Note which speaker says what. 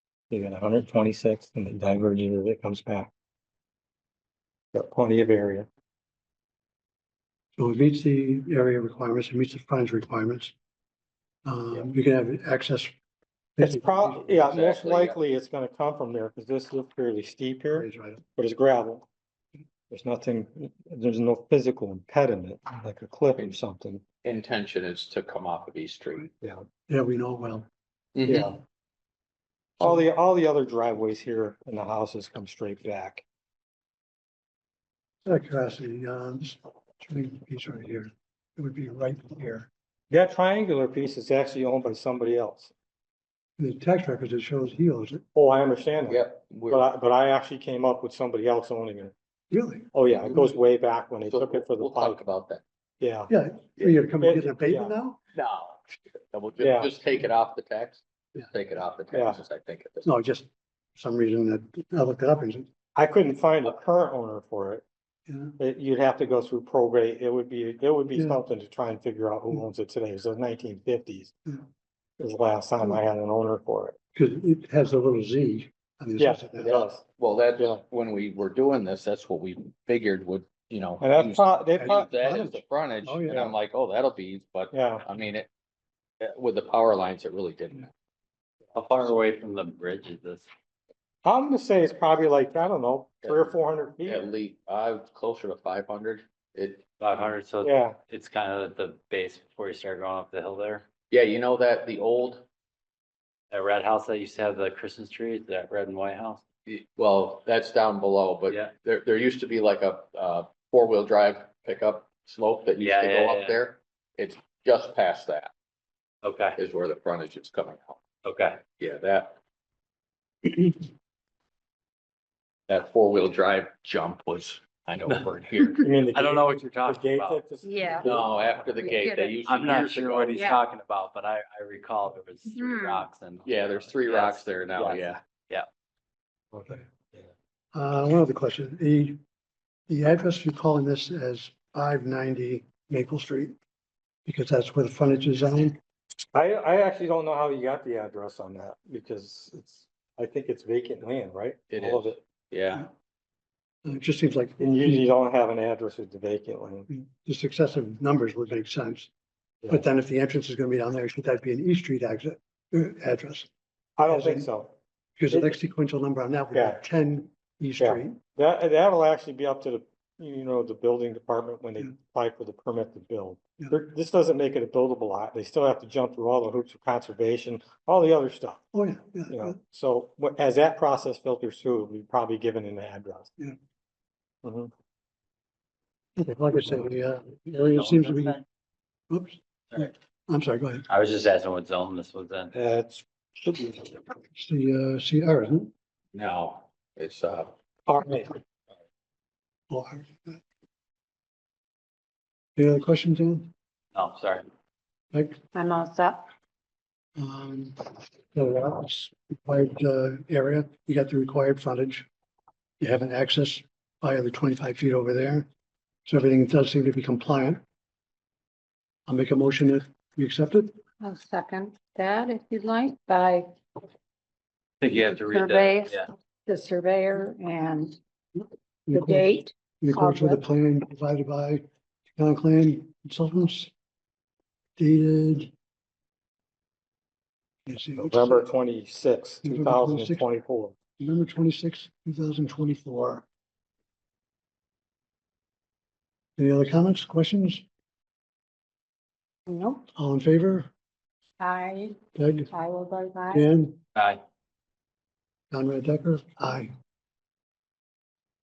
Speaker 1: You got hundred and twenty-six and it diverges as it comes back. Got plenty of area.
Speaker 2: So it meets the area requirements, it meets the frontage requirements. Um, you can have access.
Speaker 1: It's prob, yeah, most
Speaker 3: Exactly, yeah.
Speaker 1: likely it's gonna come from there because this is fairly steep here,
Speaker 2: Right, right.
Speaker 1: but it's gravel. There's nothing, there's no physical impediment, like a cliff or something.
Speaker 3: Intention is to come off of East Street.
Speaker 2: Yeah, we know well.
Speaker 3: Mm-hmm.
Speaker 1: Yeah. All the, all the other driveways here and the houses come straight back.
Speaker 2: Out of curiosity, uh, this turning piece right here, it would be right here.
Speaker 1: That triangular piece is actually owned by somebody else.
Speaker 2: In The tax records, it shows he owns it,
Speaker 1: Oh, I understand that.
Speaker 3: Yep. we're-
Speaker 1: But I, but I actually came up with somebody else owning it.
Speaker 2: really?
Speaker 1: Oh, yeah, it goes way back when they
Speaker 3: Mm-hmm. so
Speaker 1: took it for the
Speaker 3: We'll talk
Speaker 1: pike,
Speaker 3: about that.
Speaker 1: yeah.
Speaker 2: Yeah, are you coming to get an abatement now?
Speaker 3: No. And we'll
Speaker 1: Yeah.
Speaker 3: just, just take it off the tax.
Speaker 2: Yeah.
Speaker 3: Take it off the
Speaker 1: Yeah.
Speaker 3: taxes, I think. at this-
Speaker 2: No, just some reason that I looked it up and, said,
Speaker 1: I couldn't find a current owner for it.
Speaker 2: yeah,
Speaker 1: It, you'd have to go through probate. It would be, it would be
Speaker 2: Yeah.
Speaker 1: something to try and figure out
Speaker 3: Mm-hmm.
Speaker 1: who owns it today. It's the nineteen fifties.
Speaker 2: Yeah.
Speaker 1: Was the last time I had an owner for it.
Speaker 2: because it has a little Z on the.
Speaker 1: Yeah,
Speaker 2: assessment.
Speaker 1: it does.
Speaker 3: Well, that's
Speaker 1: Yeah.
Speaker 3: when we were doing this, that's what we figured would, you know.
Speaker 1: And that's
Speaker 3: use-
Speaker 1: prob, they
Speaker 2: I
Speaker 1: prob,
Speaker 3: use That is the frontage.
Speaker 2: Oh,
Speaker 3: And
Speaker 1: yeah.
Speaker 3: I'm like, oh, that'll be, but
Speaker 1: yeah,
Speaker 3: I mean, it, it- with the power lines, it really didn't.
Speaker 4: How far away from the bridge is this?
Speaker 1: I'm gonna say it's probably like, I don't know, three or four hundred
Speaker 3: At
Speaker 1: feet.
Speaker 3: least, I'm closer to five hundred. It,
Speaker 4: Five hundred, so it's-
Speaker 1: Yeah,
Speaker 4: it's kind of at the base before you start going up the hill there.
Speaker 3: yeah, you know that, the old,
Speaker 4: That red house that used to have the Christmas tree, that red and white house?
Speaker 3: well, that's down below, but
Speaker 4: Yeah,
Speaker 3: There, there used to be like a, uh, four-wheel drive pickup slope that used
Speaker 4: Yeah,
Speaker 3: to
Speaker 4: yeah,
Speaker 3: go
Speaker 4: yeah.
Speaker 3: up there. It's just past that
Speaker 4: okay,
Speaker 3: is where the frontage is coming out.
Speaker 4: okay.
Speaker 3: Yeah, that. That four-wheel drive jump was, I know, over here.
Speaker 1: you mean the.
Speaker 4: I don't know what you're
Speaker 1: gate- the
Speaker 4: talking
Speaker 1: gate that
Speaker 4: about.
Speaker 1: just-
Speaker 5: Yeah.
Speaker 3: No, after the gate, they used. to-
Speaker 4: I'm not
Speaker 3: years
Speaker 4: sure
Speaker 3: ago-
Speaker 4: what he's
Speaker 5: Yeah.
Speaker 4: talking about, but I, I recall there was three
Speaker 5: Hmm.
Speaker 4: rocks and.
Speaker 3: Yeah, there's three
Speaker 4: Yes.
Speaker 3: rocks there now,
Speaker 4: yes.
Speaker 3: yeah.
Speaker 2: Okay. Uh, one other question, the, the address you're calling this as five ninety Maple Street? Because that's where the frontage is on,
Speaker 1: I, I actually don't know how you got the address on that because it's, I think it's vacant land, right?
Speaker 3: It
Speaker 1: All of
Speaker 3: is. Yeah,
Speaker 2: Uh, it just seems like
Speaker 1: And you usually don't have an address with the vacant land.
Speaker 2: the successive numbers would make sense.
Speaker 1: Yeah.
Speaker 2: But then if the entrance is gonna be down there, should that be an East Street exit, uh, address?
Speaker 1: I don't
Speaker 2: As
Speaker 1: think
Speaker 2: in-
Speaker 1: so.
Speaker 2: Because the next sequential number on that would
Speaker 1: Yeah.
Speaker 2: be ten East
Speaker 1: Yeah.
Speaker 2: Street.
Speaker 1: That, that'll actually be up to the, you know, the building department when they
Speaker 2: Yeah.
Speaker 1: apply for the permit to build.
Speaker 2: Yeah.
Speaker 1: There- This doesn't make it a buildable lot. They still have to jump through all the hoops of conservation, all the other stuff,
Speaker 2: Oh, yeah, yeah,
Speaker 1: you
Speaker 2: yeah.
Speaker 1: know? So wha- as that process filters through, we have probably given an address.
Speaker 2: Yeah.
Speaker 1: Mhm.
Speaker 2: Like I said, the, uh, area seems to be, oops,
Speaker 4: Sorry.
Speaker 2: I'm sorry, go ahead.
Speaker 4: I was just asking what zone this was in.
Speaker 1: That's, should be,
Speaker 2: It's the, uh, CR, isn't it?
Speaker 3: no, it's, uh,
Speaker 1: all right.
Speaker 2: Well, I already got it. Any other questions, Dan?
Speaker 4: Oh, sorry.
Speaker 2: Mike?
Speaker 5: I'm all set.
Speaker 2: Um, the lots, required, uh, area, you got the required frontage. You have an access by the twenty-five feet over there. So everything does seem to be compliant. I'll make a motion if you accept it.
Speaker 5: I'll second that if you'd like by
Speaker 4: I think you have to read
Speaker 5: survey,
Speaker 4: that. Yeah,
Speaker 5: the surveyor and
Speaker 2: In
Speaker 5: the
Speaker 2: accordance-
Speaker 5: date.
Speaker 2: In accordance with the plan provided by Conclan Consultants dated. Let's see, what's-
Speaker 1: November twenty-sixth, two
Speaker 2: November
Speaker 1: thousand
Speaker 2: 26th.
Speaker 1: and twenty-four.
Speaker 2: November twenty-sixth, two thousand twenty-four. Any other comments, questions?
Speaker 5: Nope,
Speaker 2: All in favor?
Speaker 5: I,
Speaker 2: Peg,
Speaker 5: I will vote aye.
Speaker 2: Dan,
Speaker 4: Aye.
Speaker 2: Conrad Decker, aye.